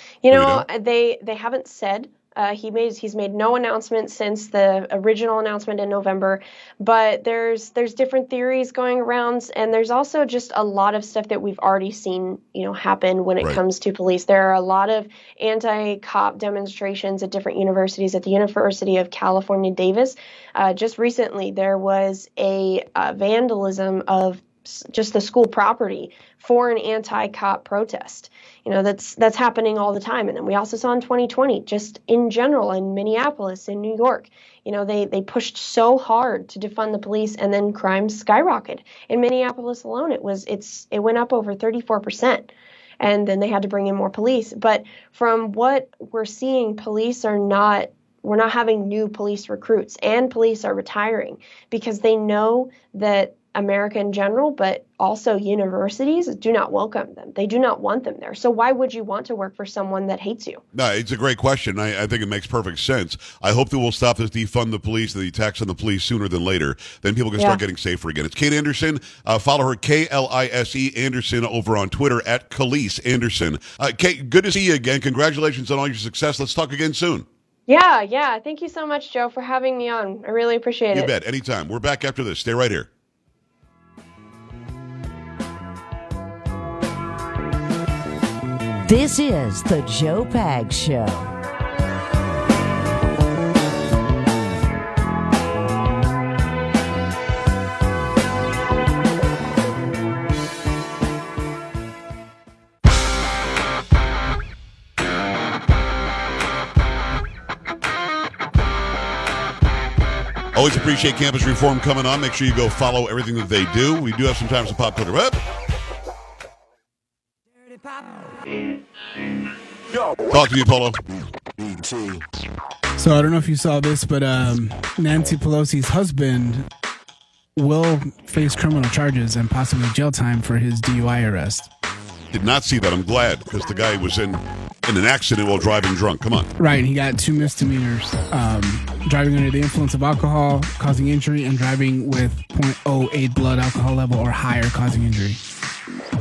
You know, uh, they they haven't said. Uh, he made he's made no announcement since the original announcement in November, but there's there's different theories going around, and there's also just a lot of stuff that we've already seen, you know, happen when it Right. comes to police. There are a lot of anti-cop demonstrations at different universities. At the University of California, Davis, uh, just recently there was a uh, vandalism of just the school property for an anti-cop protest. You know, that's that's happening all the time. And then we also saw in 2020, just in general in Minneapolis, in New York, you know, they they pushed so hard to defund the police and then crime skyrocketed. In Minneapolis alone, it was it's it went up over 34%. And then they had to bring in more police. But from what we're seeing, police are not we're not having new police recruits and police are retiring because they know that America in general, but also universities do not welcome them. They do not want them there. So why would you want to work for someone that hates you? No, it's a great question. I, I think it makes perfect sense. I hope that we'll stop this defund the police, the attacks on the police sooner than later. Then people can start Yeah. getting safer again. It's Kate Anderson. Uh, follow her K L I S E Anderson over on Twitter at Khalees Anderson. Uh, Kate, good to see you again. Congratulations on all your success. Let's talk again soon. Yeah, yeah. Thank you so much, Joe, for having me on. I really appreciate You it. You bet. Anytime. We're back after this. Stay right here. This is the Joe Pag Show. Always appreciate Campus Reform coming on. Make sure you go follow everything that they do. We do have some time to pop culture. Up. Talk to me, Polo. So I don't know if you saw this, but um, Nancy Pelosi's husband will face criminal charges and possibly jail time for his DUI arrest. Did not see that. I'm glad because the guy was in in an accident while driving drunk. Come on. Right, he got two misdemeanors: um, driving under the influence of alcohol, causing injury, and driving with 0.08 blood alcohol level or higher, causing injury.